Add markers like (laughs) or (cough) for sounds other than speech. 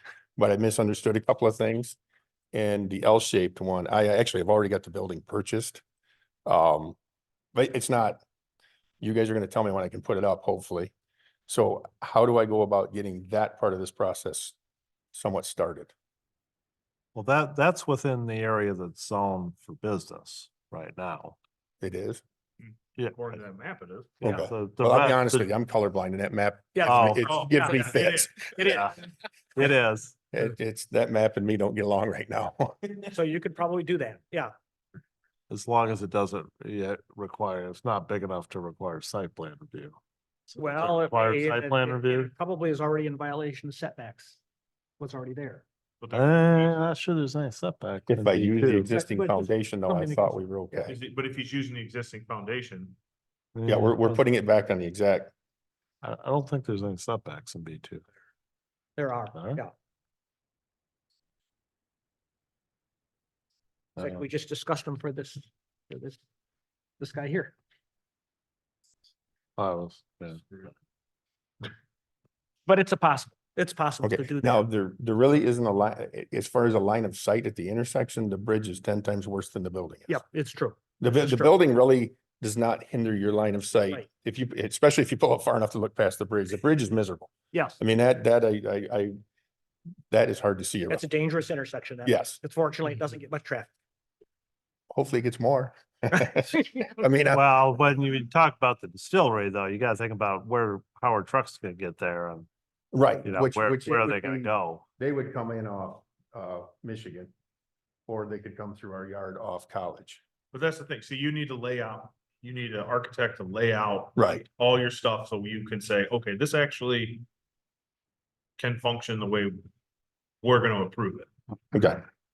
but I misunderstood a couple of things. And the L-shaped one, I actually have already got the building purchased. Um, but it's not, you guys are gonna tell me when I can put it up, hopefully. So how do I go about getting that part of this process somewhat started? Well, that, that's within the area that's zoned for business right now. It is. Yeah. According to that map, it is. Yeah, Okay. the- the Well, I'll map- be honest the- with you, I'm colorblind and that map, Yeah, Oh. it Oh, gives me yeah, yeah, yeah. fits. it is. yeah, It is. It, it's that map and me don't get along (laughs) right now. So you could probably do that. Yeah. As long as it doesn't yet require, it's not big enough to require site plan review. So if it Well. it requires may- Site it- plan it- it review. Probably is already in violation of setbacks. What's already there. But Eh, that- not sure there's any setback. If in I use D2. the existing but just foundation though, come I in and thought cons- we were okay. is it- But if he's using the existing foundation, Yeah, we're, we're I- putting it back on the exact, I, I don't think there's any setbacks in B two. There are, Huh? yeah. It's Like Uh, we just discussed them for this, for this, this guy here. But it's a possible, it's possible to okay. do Now, that. there, there really isn't a line, as far as a line of sight at the intersection, the bridge is ten times worse than the building. is. Yep, it's true. The, bu- that's the true. building really does not hinder your line of sight. Right. If you, especially if you pull up far enough to look past the bridge, the bridge is miserable. Yes, I mean, that, that I, I, I, that is hard to see. that's around. a dangerous intersection. that- Yes, Unfortunately, it Mm-hmm. doesn't get much (laughs) traffic. (laughs) hopefully it gets more. (laughs) I mean, I- Well, when you talk about the distillery though, you gotta think about where, how are trucks gonna get there and, right. you know, which- where, which it where are would they gonna be- go? they would come in off, uh, Michigan. Or they could come through our yard off college. but that's the thing. So you need to lay out, you need an architect to lay out Right. all your stuff so you can say, okay, this actually can function the way we're gonna approve it. Okay,